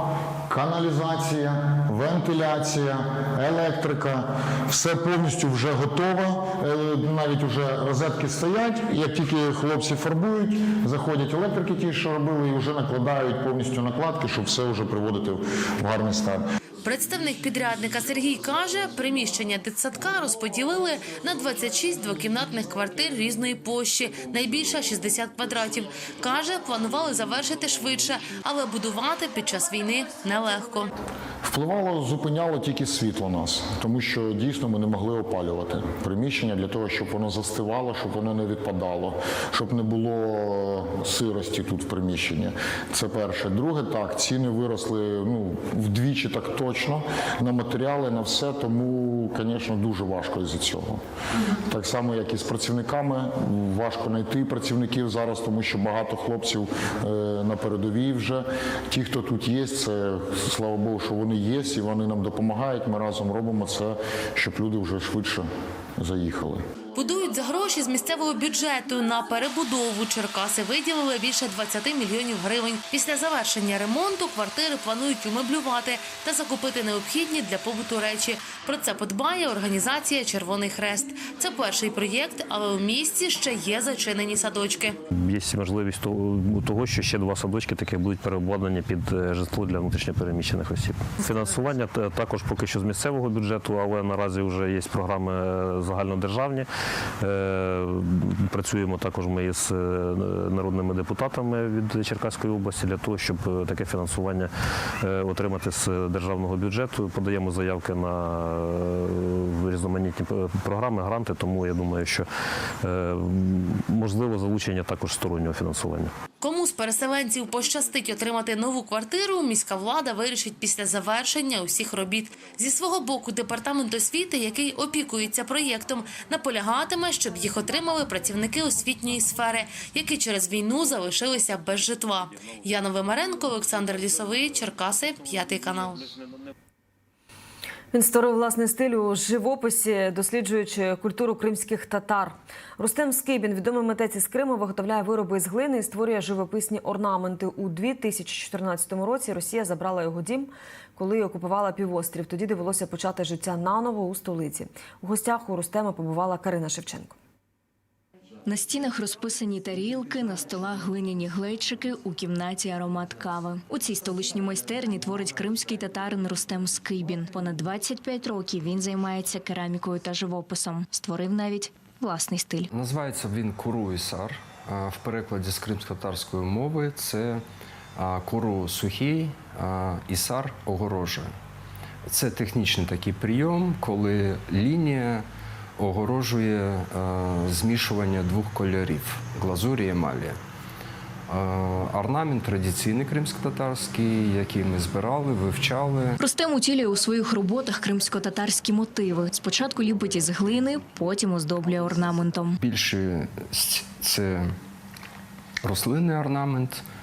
каналізація, вентиляція, електрика. Все повністю вже готово. Е, Навіть вже розетки стоять. Як тільки хлопці фарбують, заходять електрики, ті, що робили, і вже накладають повністю накладки, щоб все вже приводити в гарний стан. Представник підрядника Сергій каже, приміщення дитсадка розподілили на 26 двокімнатних квартир різної площі, найбільша 60 квадратів. Каже, планували завершити швидше, але будувати під час війни нелегко. Впливало, зупиняло тільки світло нас, тому що дійсно ми не могли опалювати приміщення для того, щоб воно застивало, щоб воно не відпадало, щоб не було сирості тут в приміщенні. Це перше. Друге, так, ціни виросли ну, вдвічі так точно на матеріали, на все, тому, звісно, дуже важко із-за цього. Так само, як і з працівниками, важко знайти працівників зараз, тому що багато хлопців е, на передовій вже. Ті, хто тут є, це слава Богу, що вони є, і вони нам допомагають. Ми разом робимо це, щоб люди вже швидше заїхали. Будують за гроші з місцевого бюджету на перебудову. Черкаси виділили більше 20 мільйонів гривень. Після завершення ремонту квартири планують умеблювати та закупити необхідні для побуту речі. Про це подбає організація Червоний Хрест. Це перший проєкт, але у місті ще є зачинені садочки. Є можливість того, що ще два садочки таки будуть переобладнані під е, житло для внутрішньопереміщених осіб. Фінансування та- також поки що з місцевого бюджету, але наразі вже є програми е, загальнодержавні. Е, Працюємо також ми із е, народними депутатами від Черкаської області для того, щоб е, таке фінансування отримати з державного бюджету. Подаємо заявки на різноманітні програми, гранти, тому я думаю, що можливо залучення також стороннього фінансування. Кому з переселенців пощастить отримати нову квартиру, міська влада вирішить після завершення усіх робіт. Зі свого боку, департамент освіти, який опікується проєктом, наполягатиме, щоб їх отримали працівники освітньої сфери, які через війну залишилися без житла. Яна Вимаренко, Олександр Лісовий, Черкаси, п'ятий канал. Він створив власний стиль у живописі, досліджуючи культуру кримських татар. Рустем Скибін, відомий митець із Криму, виготовляє вироби із глини і створює живописні орнаменти. У 2014 році Росія забрала його дім, коли окупувала півострів. Тоді довелося почати життя наново у столиці. У гостях у Рустема побувала Карина Шевченко. На стінах розписані тарілки, на столах глиняні глечики, у кімнаті аромат кави. У цій столичній майстерні творить кримський татарин Рустем Скибін. Понад 25 років він займається керамікою та живописом. Створив навіть власний стиль. Називається він Куру Ісар. А, В перекладі з кримсько-татарської мови це куру сухий, ісар огорожує. Це технічний такий прийом, коли лінія огорожує а, змішування двох кольорів глазурі і емалі. А, Орнамент традиційний кримсько-татарський, який ми збирали, вивчали. Рустем утілює у своїх роботах кримсько-татарські мотиви. Спочатку ліпить із глини, потім оздоблює орнаментом. Більшість це рослинний орнамент,